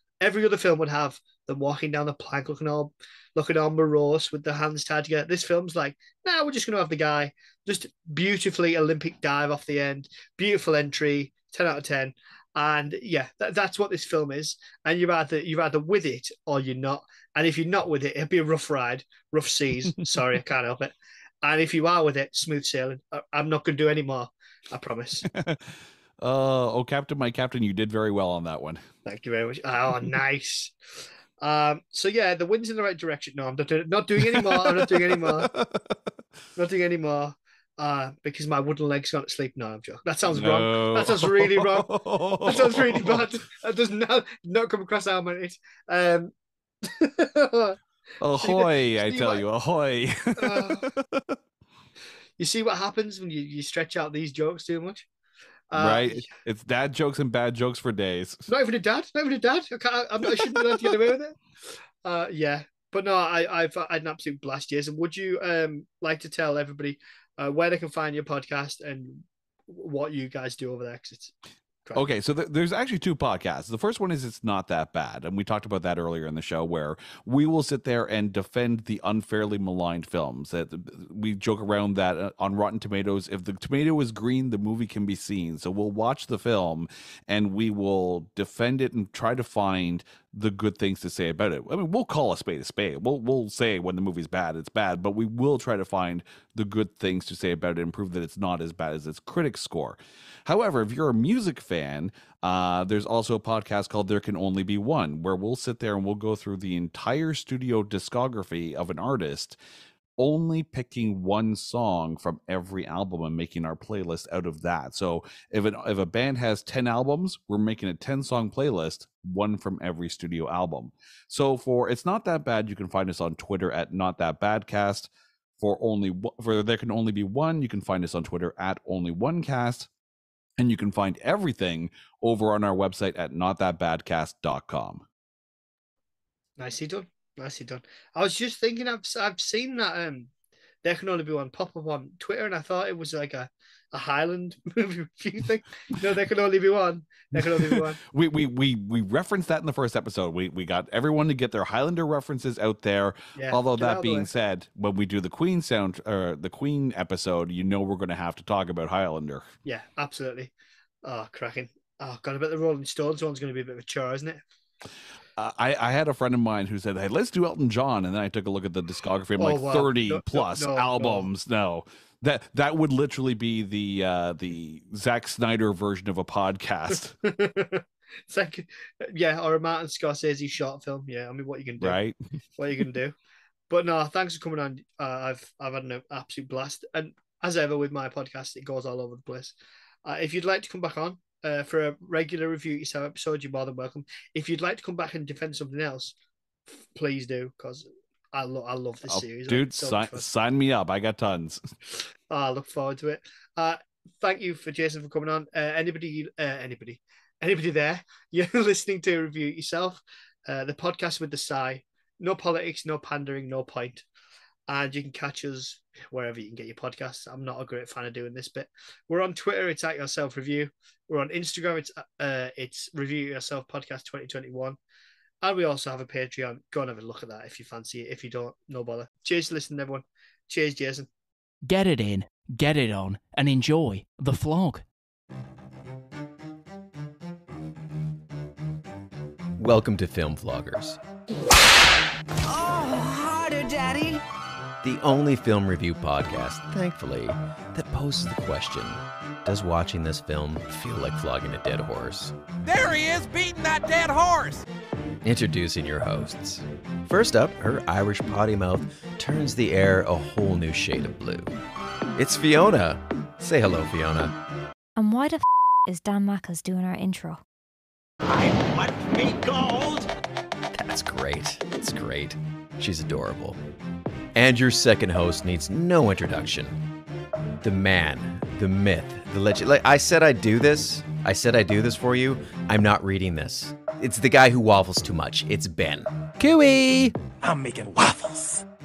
Every other film would have them walking down the plank, looking all looking all morose with their hands tied together. This film's like, nah, we're just gonna have the guy just beautifully Olympic dive off the end, beautiful entry, ten out of ten. And yeah, that, that's what this film is. And you're either you're either with it or you're not. And if you're not with it, it'll be a rough ride, rough seas. Sorry, I can't help it. And if you are with it, smooth sailing. I, am not going to do any more. I promise. Uh, oh, Captain, my Captain, you did very well on that one. Thank you very much. Oh, nice. Um, so yeah, the wind's in the right direction. No, I'm not doing, not doing any more. I'm not doing any more. not doing any more. Uh, because my wooden legs gone to sleep. No, I'm joking. That sounds wrong. That sounds really wrong. That sounds really bad. That does not not come across our minute. Um, Ahoy, I see tell what- you, ahoy. uh, you see what happens when you, you stretch out these jokes too much, uh, right? It's dad jokes and bad jokes for days. Not even a dad. Not even a dad. I, can't, I'm not, I shouldn't be allowed to get away with it. Uh, yeah, but no, I, I've had an absolute blast, Jason. Would you um like to tell everybody uh, where they can find your podcast and what you guys do over there? 'Cause it's. Okay, so th- there's actually two podcasts. The first one is It's Not That Bad. And we talked about that earlier in the show, where we will sit there and defend the unfairly maligned films. That we joke around that uh, on Rotten Tomatoes, if the tomato is green, the movie can be seen. So we'll watch the film and we will defend it and try to find the good things to say about it. I mean, we'll call a spade a spade. We'll we'll say when the movie's bad, it's bad, but we will try to find the good things to say about it and prove that it's not as bad as its critics score. However, if you're a music fan, uh, there's also a podcast called There Can Only Be One, where we'll sit there and we'll go through the entire studio discography of an artist, only picking one song from every album and making our playlist out of that. So if an, if a band has 10 albums, we're making a 10 song playlist, one from every studio album. So for It's Not That Bad, you can find us on Twitter at Not That Badcast. For only for there can only be one, you can find us on Twitter at only one cast. And you can find everything over on our website at notthatbadcast.com. Nicely done. Nicely done. I was just thinking, I've I've seen that um, there can only be one pop up on Twitter, and I thought it was like a, a Highland movie review thing. No, there can only be one. There can only be one. We we we we referenced that in the first episode. We we got everyone to get their Highlander references out there. Yeah. Although that being said, when we do the Queen sound or the Queen episode, you know we're going to have to talk about Highlander. yeah, absolutely. Oh, cracking. Oh, God, I bet the Rolling Stones one's going to be a bit of a chore, isn't it? I I had a friend of mine who said, "Hey, let's do Elton John," and then I took a look at the discography. I'm Oh, like, wow. thirty no, plus no, no. albums. No. That that would literally be the uh the Zack Snyder version of a podcast, it's like, yeah, or a Martin Scorsese short film. Yeah, I mean, what you can do? right? What you can do? But no, thanks for coming on. Uh, I've I've had an absolute blast, and as ever with my podcast, it goes all over the place. Uh, if you'd like to come back on uh, for a regular review yourself episode, you're more than welcome. If you'd like to come back and defend something else, please do, because I love I love this Oh, series. dude, so sign, sign me up. I got tons. Oh, I look forward to it. Uh, thank you for Jason for coming on. Uh, anybody, uh, anybody, anybody there? You're listening to review yourself. Uh, the podcast with the sigh. No politics, no pandering, no point. And you can catch us wherever you can get your podcasts. I'm not a great fan of doing this bit. We're on Twitter. It's at yourself review. We're on Instagram. It's uh, it's review yourself podcast 2021. And we also have a Patreon. Go and have a look at that if you fancy it. If you don't, no bother. Cheers for listening, everyone. Cheers, Jason. Get it in, get it on, and enjoy the flog. Welcome to Film Floggers, Oh, harder, Daddy. The only film review podcast, thankfully, that poses the question Does watching this film feel like flogging a dead horse? There he is, beating that dead horse. Introducing your hosts. First up, her Irish potty mouth turns the air a whole new shade of blue. It's Fiona. Say hello, Fiona. And why the f- is Dan Mackers doing our intro? I want me gold. That's great. It's great. She's adorable. And your second host needs no introduction. The man, the myth, the legend. Like I said, I'd do this. I said I'd do this for you. I'm not reading this. It's the guy who waffles too much. It's Ben. Cooey! I'm making waffles.